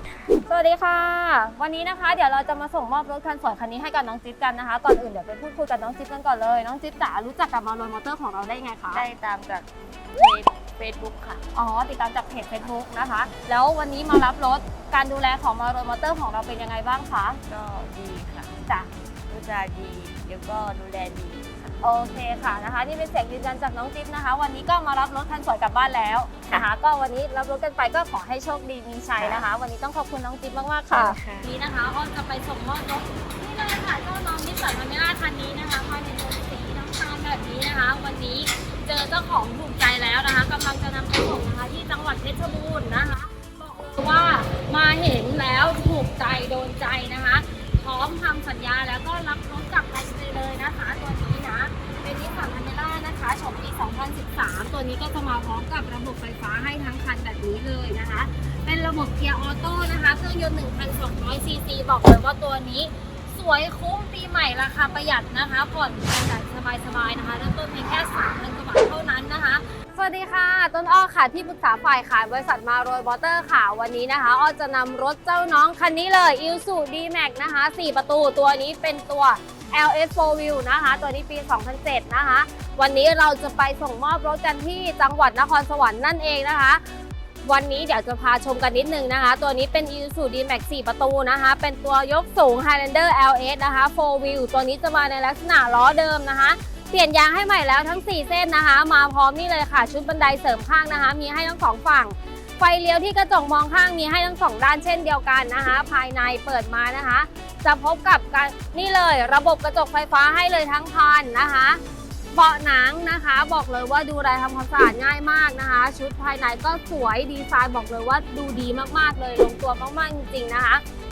สวัสดีค่ะ วันนี้นะคะ เดี๋ยวเราจะมาส่งมอบรถคันสวยคันนี้ให้กับน้องจิ๊บกันนะคะ ก่อนอื่นเดี๋ยวไปพูดคุยกับน้องจิ๊บกันก่อนเลย น้องจิ๊บจ๋ารู้จักกับมาลอยมอเตอร์ของเราได้ไงคะ ได้ตามจากเพจเฟซบุ๊กค่ะ อ๋อ ติดตามจากเพจ Facebook นะคะ แล้ววันนี้มารับรถ การดูแลของมาลอยมอเตอร์ของเราเป็นยังไงบ้างคะ ก็ดีค่ะจ้ะรู้จักดีเดี๋ยวก็ดูแลดีค่ะ โอเคค่ะนะคะนี่เป็นเสียงยืนยันจากน้องจิ๊บนะคะ วันนี้ก็มารับรถคันสวยกลับบ้านแล้วนะคะ ก็วันนี้รับรถกันไปก็ขอให้โชคดีมีชัยนะคะ วันนี้ต้องขอบคุณน้องจิ๊บมากๆค่ะวันนี้นะคะอ้อมจะไปส่งมอบรถนี่เลยค่ะเจ้าน้องนิสสันมาเมล่าคันนี้นะคะภายในโรงสีน้ำตาลแบบนี้นะคะ วันนี้เจอเจ้าของถูกใจแล้วนะคะกำลังจะนำไปส่งนะคะที่จังหวัดเพชรบูรณ์นะคะบอกเลยว่ามาเห็นแล้วถูกใจโดนใจนะคะ พร้อมทำสัญญาแล้วก็รับ ตัวนี้ก็จะมาพร้อมกับระบบไฟฟ้าให้ทั้งคันแบบนี้เลยนะคะ เป็นระบบเกียร์ออโต้นะคะเครื่องยนต์1,200ซีซีบอกเลยว่าตัวนี้ สวยคุ้มปีใหม่ราคาประหยัดนะคะผ่อนจ่ายสบายๆนะคะเริ่มต้นเพียงแค่3,000กว่าบาทเท่านั้นนะคะ วัสดีค่ะ ต้นอ้อค่ะที่ปรึกษาฝ่ายขายบริษัทมาโรยมอเตอร์ค่ะ วันนี้นะคะ อ้อจะนำรถเจ้าน้องคันนี้เลย i l s u D-Max นะคะ 4 ประตูตัวนี้เป็นตัว LS 4 Wheel นะคะ ตัวนี้ปี 2007 นะคะ วันนี้เราจะไปส่งมอบรถกันที่จังหวัดนครสวรรค์นั่นเองนะคะ วันนี้เดี๋ยวจะพาชมกันนิดนึงนะคะ ตัวนี้เป็น Isuzu D-Max 4 ประตูนะคะ เป็นตัวยกสูง Highlander LS นะคะ 4 Wheel ตัวนี้จะมาในลักษณะล้อเดิมนะคะ ปลี่ยนยางให้ใหม่แล้วทั้ง 4 เส้นนะคะ มาพร้อมนี่เลยค่ะ ชุดบันไดเสริมข้างนะคะ มีให้ทั้งสองฝั่ง ไฟเลี้ยวที่กระจกมองข้างมีให้ทั้งสองด้านเช่นเดียวกันนะคะ ภายในเปิดมานะคะ จะพบกับการนี่เลยระบบกระจกไฟฟ้าให้เลยทั้งคันนะคะเบาะหนังนะคะ บอกเลยว่าดูแลทำความสะอาดง่ายมากนะคะ ชุดภายในก็สวยดีไซน์บอกเลยว่าดูดีมากๆเลยลงตัวมากๆจริงๆนะคะ